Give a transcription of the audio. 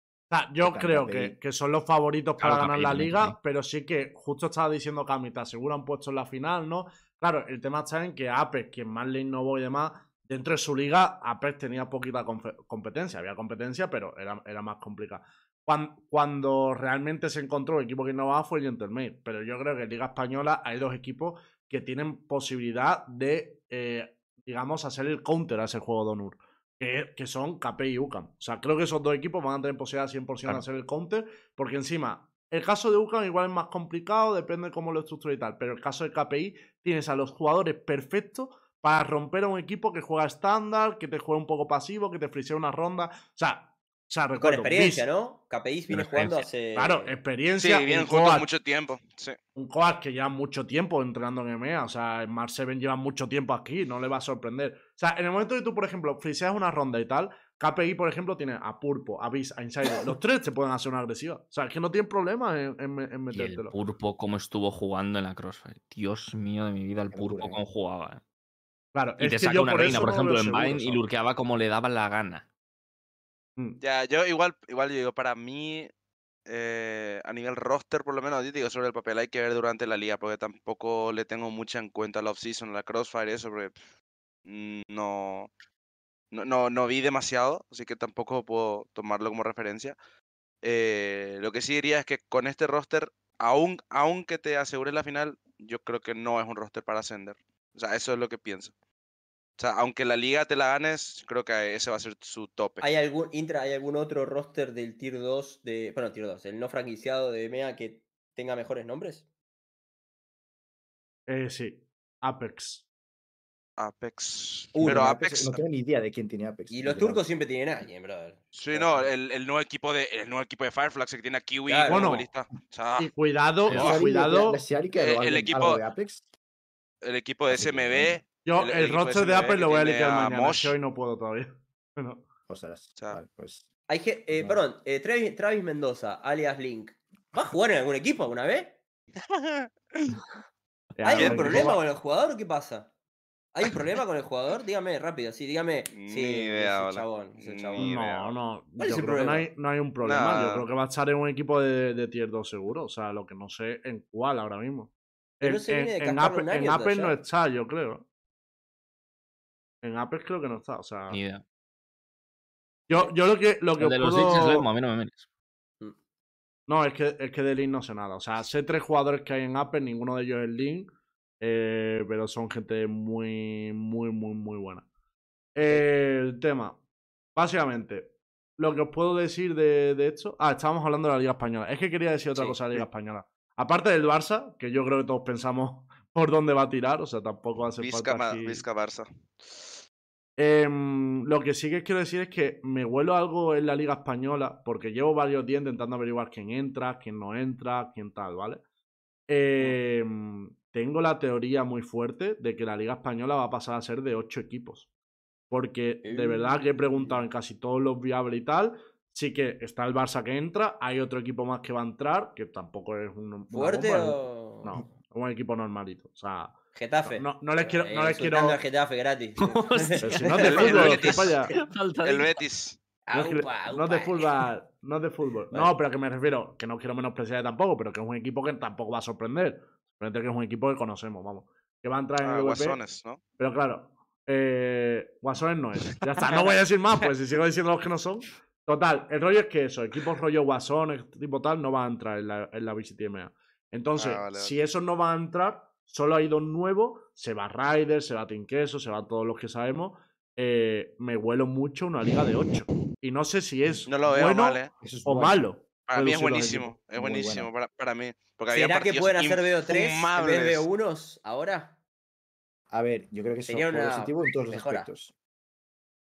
O sea, yo creo que, que son los favoritos para ganar la liga, pero sí que justo estaba diciendo Cami, te aseguran puestos en la final, ¿no? Claro, el tema está en que Apex, quien más le innovó y demás, dentro de su liga, Apex tenía poquita competencia. Había competencia, pero era, era más complicada. Cuando, cuando realmente se encontró el equipo que innovaba fue el Gentleman. Pero yo creo que en Liga Española hay dos equipos que tienen posibilidad de, eh, digamos, hacer el counter a ese juego de Onur que, que son KP y UCAM. O sea, creo que esos dos equipos van a tener posibilidad 100% de hacer el counter, porque encima, el caso de UCAM igual es más complicado, depende de cómo lo estructure y tal, pero el caso de KPI tienes a los jugadores perfectos para romper a un equipo que juega estándar, que te juega un poco pasivo, que te frisea una ronda. O sea, o sea Con recuerdo, experiencia, ¿no? KPI viene jugando hace. Claro, Sí, experiencia. vienen un juntos coach- mucho tiempo. Sí. un coach que lleva mucho tiempo entrenando en EMEA. O sea, en Mar 7 lleva mucho tiempo aquí, no le va a sorprender. O sea, en el momento que tú, por ejemplo, friseas una ronda y tal, KPI, por ejemplo, tiene a Purpo, a Biz, a Insider. Los tres te pueden hacer una agresiva. O sea, es que no tienen problema en, en, en Y el metértelo. Purpo, cómo estuvo jugando en la Crossfire. Dios mío de mi vida, el Purpo, ¿eh? cómo jugaba. Claro, Y es te que saca yo una por reina, eso por ejemplo, en seguro, Vine y ¿sabes? lurkeaba como le daba la gana. Mm. Ya, yo igual, igual yo digo, para mí, eh, a nivel roster, por lo menos, yo digo, sobre el papel hay que ver durante la liga, porque tampoco le tengo mucha en cuenta la off-season, la crossfire, eso, porque no, no, no, no vi demasiado, así que tampoco puedo tomarlo como referencia. Eh, lo que sí diría es que con este roster, aún, aunque te asegures la final, yo creo que no es un roster para ascender. O sea, eso es lo que pienso. O sea, aunque la liga te la ganes, creo que ese va a ser su tope. ¿Hay algún, Intra, ¿hay algún otro roster del Tier 2 de. Bueno, Tier 2, el no franquiciado de EMEA que tenga mejores nombres? Eh, sí, Apex. Apex. Uy, pero No, Apex. No tengo ni idea de quién tiene Apex. Y los turcos siempre tienen a alguien, brother. Sí, no, el, el nuevo equipo de el nuevo equipo de Fireflax que tiene a Kiwi Claro. Bueno. O sea, Y cuidado, el y ¿La Siari- cuidado. eh, el equipo- de Apex? El equipo de SMB. Yo el- el, el equipo de roster de que lo voy a a mañana, Mosh. que hoy no puedo todavía. Bueno, Ostras, sea, vale, pues. Hay que, eh, No. perdón, eh, Travis, Travis Mendoza, alias Link. ¿Va a jugar en algún equipo alguna vez? ¿Hay un problema con el jugador o qué pasa? ¿Hay un problema con el jugador? Dígame rápido, sí, dígame. Ni Sí, idea, ese boludo. chabón, ese Ni chabón. idea. No, no. ¿Cuál Yo es el creo que no problema? hay, no hay un problema. Yo creo que va a estar en un equipo de, de Tier 2 seguro. O sea, lo que no sé en cuál ahora mismo. Pero En, no se viene de en, en ya. no está, yo creo. En Apex creo que no está. O sea, Ni idea. yo, yo lo que, lo que El de los puedo- a mí no me mires. No, es que, es que de Link no sé nada. O sea, sé tres jugadores que hay en Apex, ninguno de ellos es Link. eh, pero son gente muy, muy, muy, muy buena. Eh, el tema. Básicamente, lo que os puedo decir de, de esto. Ah, estábamos hablando de la Liga Española. Es que quería decir otra Sí, cosa de la Liga sí. Española. Aparte del Barça, que yo creo que todos pensamos por dónde va a tirar. O sea, tampoco hace Vizca, falta. Aquí- Vizca Barça. Em, lo que sí que quiero decir es que me huelo algo en la Liga Española, porque llevo varios días intentando averiguar quién entra, quién no entra, quién tal, ¿vale? Em, tengo la teoría muy fuerte de que la Liga Española va a pasar a ser de ocho equipos. Porque de verdad que he preguntado en casi todos los viables y tal. Sí que está el Barça que entra, hay otro equipo más que va a entrar, que tampoco es un, ¿Fuerte bomba, o.? No, es un equipo normalito. O sea, Getafe. No, no- no les quiero- no les insultando quiero- Getafe gratis. si no es de El- el fútbol, El Betis. No es, que- no es de fútbol, no es de fútbol. Vale. No, pero que me refiero, que no quiero menospreciar tampoco, pero que es un equipo que tampoco va a sorprender. Simplemente que es un equipo que conocemos, vamos. Que va a entrar en Ah, el VP. Guasones, ¿no? Pero claro, eh, Guasones no es. Ya está, no voy a decir más, pues si sigo diciendo los que no son. Total, el rollo es que eso, equipos rollo Guasones, tipo tal, no van a entrar en la, en la VCTMA. Entonces, Ah, vale, si esos no van a entrar, solo hay dos nuevos, se va Ryder, se va Queso, se van todos los que sabemos. eh, me huelo mucho una liga de 8. Y no sé si es No lo veo bueno mal, ¿eh? Eso es o bueno. malo. Para mí es buenísimo, es buenísimo bueno. para, para mí. Porque había ¿Será que pueden hacer BO3 en vez de infumables. BO1 ahora? A ver, yo creo que eso Sería una positivo en todos los mejora. aspectos.